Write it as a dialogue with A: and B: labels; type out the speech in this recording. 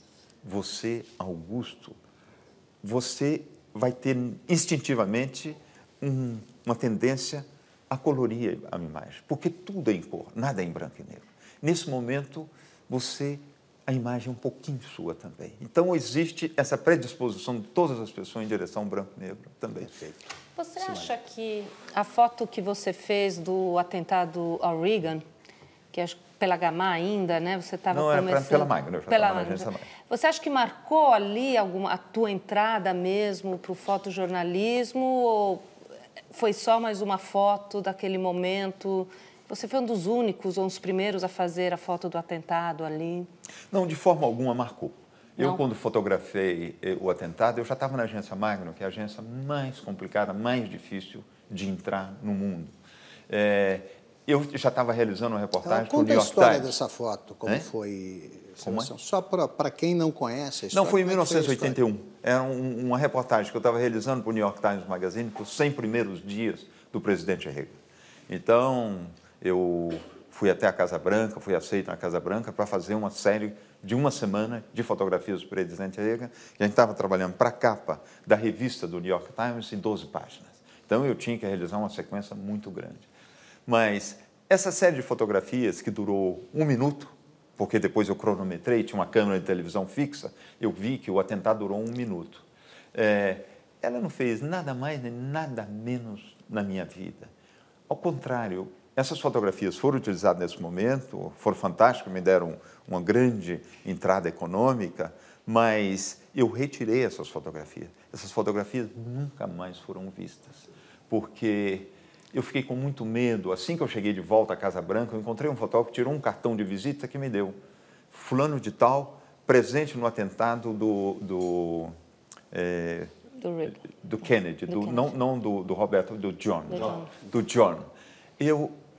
A: você, Augusto, você vai ter instintivamente um, uma tendência a colorir a imagem, porque tudo é em cor, nada é em branco e negro. Nesse momento, você a imagem é um pouquinho sua também. Então existe essa predisposição de todas as pessoas em direção ao branco negro também. Perfeito.
B: Você acha que a foto que você fez do atentado ao Reagan, que é pela Gamma ainda, né? Você estava
A: começando... Não, pela Magna, eu já pela Magna.
B: Você acha que marcou ali alguma, a tua entrada mesmo para o fotojornalismo ou foi só mais uma foto daquele momento? Você foi um dos únicos ou um dos primeiros a fazer a foto do atentado ali?
A: Não, de forma alguma marcou. Eu, quando fotografei eh, o atentado, eu já estava na agência Magno, que é a agência mais complicada, mais difícil de entrar no mundo. É, eu já estava realizando uma reportagem
C: então,
A: para o New
C: York
A: Times. Conta
C: a história dessa foto, como é? foi... Como é? Só para quem não conhece a história.
A: Não, foi em 1981. Foi Era um, uma reportagem que eu estava realizando para o New York Times Magazine para os 100 primeiros dias do presidente Reagan. Então, eu fui até a Casa Branca, fui aceito na Casa Branca para fazer uma série de uma semana de fotografias do presidente Reagan, e a gente estava trabalhando para a capa da revista do New York Times em 12 páginas. Então eu tinha que realizar uma sequência muito grande. Mas essa série de fotografias que durou um minuto, porque depois eu cronometrei, tinha uma câmera de televisão fixa, eu vi que o atentado durou um minuto. É, ela não fez nada mais nem nada menos na minha vida. Ao contrário, essas fotografias foram utilizadas nesse momento, foram fantásticas, me deram uma grande entrada econômica, mas eu retirei essas fotografias. Essas fotografias nunca mais foram vistas, porque eu fiquei com muito medo. Assim que eu cheguei de volta à Casa Branca, eu encontrei um fotógrafo que tirou um cartão de visita que me deu. Fulano de tal, presente no atentado do, do, é,
B: Do, Reagan.
A: do Kennedy,
B: Do
A: do,
B: Kennedy.
A: não, não do, do Roberto, do John,
B: Do John.
A: do John. Eu